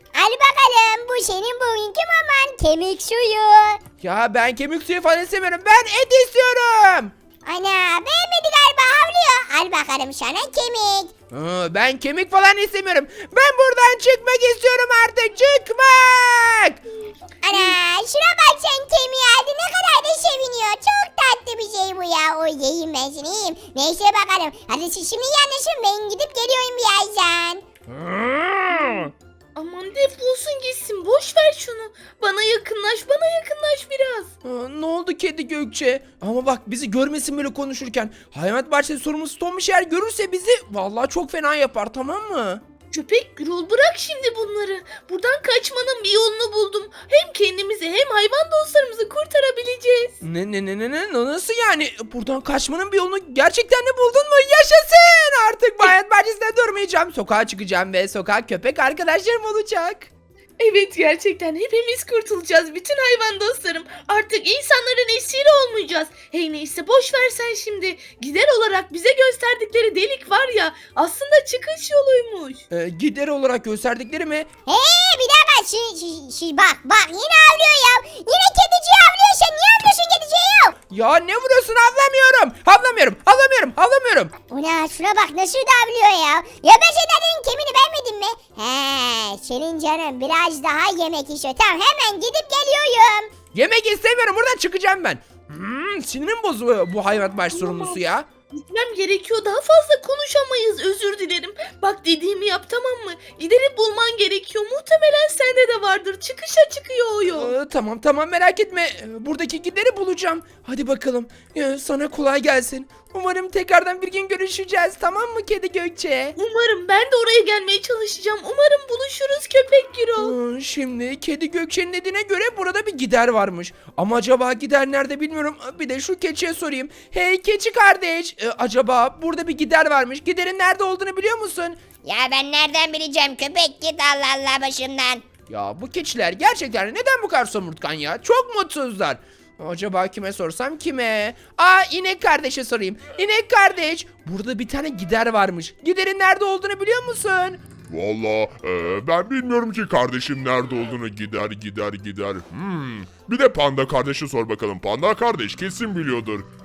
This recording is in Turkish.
Al bakalım bu senin bugünkü maman kemik suyu. Ya ben kemik suyu falan istemiyorum. Ben et istiyorum. Ana beğenmedi galiba havlıyor. Al bakalım sana kemik. Aa, ben kemik falan istemiyorum. Ben buradan çıkmak istiyorum artık. Çıkmak. Ana şuna bak sen kemiği aldı ne kadar da seviniyor. Çok tatlı bir şey bu ya. Oy yiyeyim ben seni yiyeyim. Neyse bakalım. Hadi siz şimdi yanlışım ben gidip geliyorum birazdan. Aman defolsun gitsin boş ver şunu. Bana yakınlaş bana yakınlaş biraz. Aa, ne oldu kedi Gökçe? Ama bak bizi görmesin böyle konuşurken. Hayvanat bahçesi sorumlusu Tomiş eğer görürse bizi vallahi çok fena yapar tamam mı? Köpek Gürol bırak şimdi bunları. Buradan kaçmanın bir yolunu buldum. Hem kendimizi hem hayvan dostlarımızı kurtarabileceğiz. Ne ne ne ne ne nasıl yani? Buradan kaçmanın bir yolunu gerçekten de buldun mu? Yaşasın! Artık bu hayat bahçesinde durmayacağım. Sokağa çıkacağım ve sokak köpek arkadaşlarım olacak. Evet gerçekten hepimiz kurtulacağız bütün hayvan dostlarım. Artık insanların esiri olmayacağız. Hey neyse boş ver sen şimdi. Gider olarak bize gösterdikleri delik var ya aslında çıkış yoluymuş. Ee, gider olarak gösterdikleri mi? Hey bir dakika şi, şi, şi, bak bak yine havlıyor ya. Yine kediciyi havlıyor sen niye ya? Ne vuruyorsun? Havlamıyorum. Havlamıyorum. Havlamıyorum. Havlamıyorum. Ulan şuna bak nasıl da havlıyor ya. Ya ben adının kemiğini vermedim mi? He senin canın biraz daha yemek istiyor. Tamam hemen gidip geliyorum. Yemek istemiyorum. Buradan çıkacağım ben. Hmm, sinirim bozuyor bu hayvanat bahçesi sorumlusu ya. Gitmem gerekiyor daha fazla konuşamayız özür dilerim. Bak dediğimi yap tamam mı? Giderip bulman gerekiyor. Muhtemelen sende de vardır. Çıkışa çıkıyor o yol. Ee, tamam tamam merak etme. Ee, Buradaki gideri bulacağım. Hadi bakalım. Ee, sana kolay gelsin. Umarım tekrardan bir gün görüşeceğiz. Tamam mı kedi Gökçe? Umarım ben de oraya gelmeye çalışacağım. Umarım buluşuruz köpek Giro. Ee, Şimdi kedi Gökçe'nin dediğine göre burada bir gider varmış. Ama acaba gider nerede bilmiyorum. Bir de şu keçiye sorayım. Hey keçi kardeş. E, acaba burada bir gider varmış. Giderin nerede olduğunu biliyor musun? Ya ben nereden bileceğim köpek git Allah Allah başımdan. Ya bu keçiler gerçekten neden bu kadar somurtkan ya? Çok mutsuzlar. Acaba kime sorsam kime? Aa inek kardeşe sorayım. İnek kardeş burada bir tane gider varmış. Giderin nerede olduğunu biliyor musun? Valla e, ben bilmiyorum ki kardeşim nerede olduğunu gider gider gider. Hmm. Bir de panda kardeşe sor bakalım. Panda kardeş kesin biliyordur.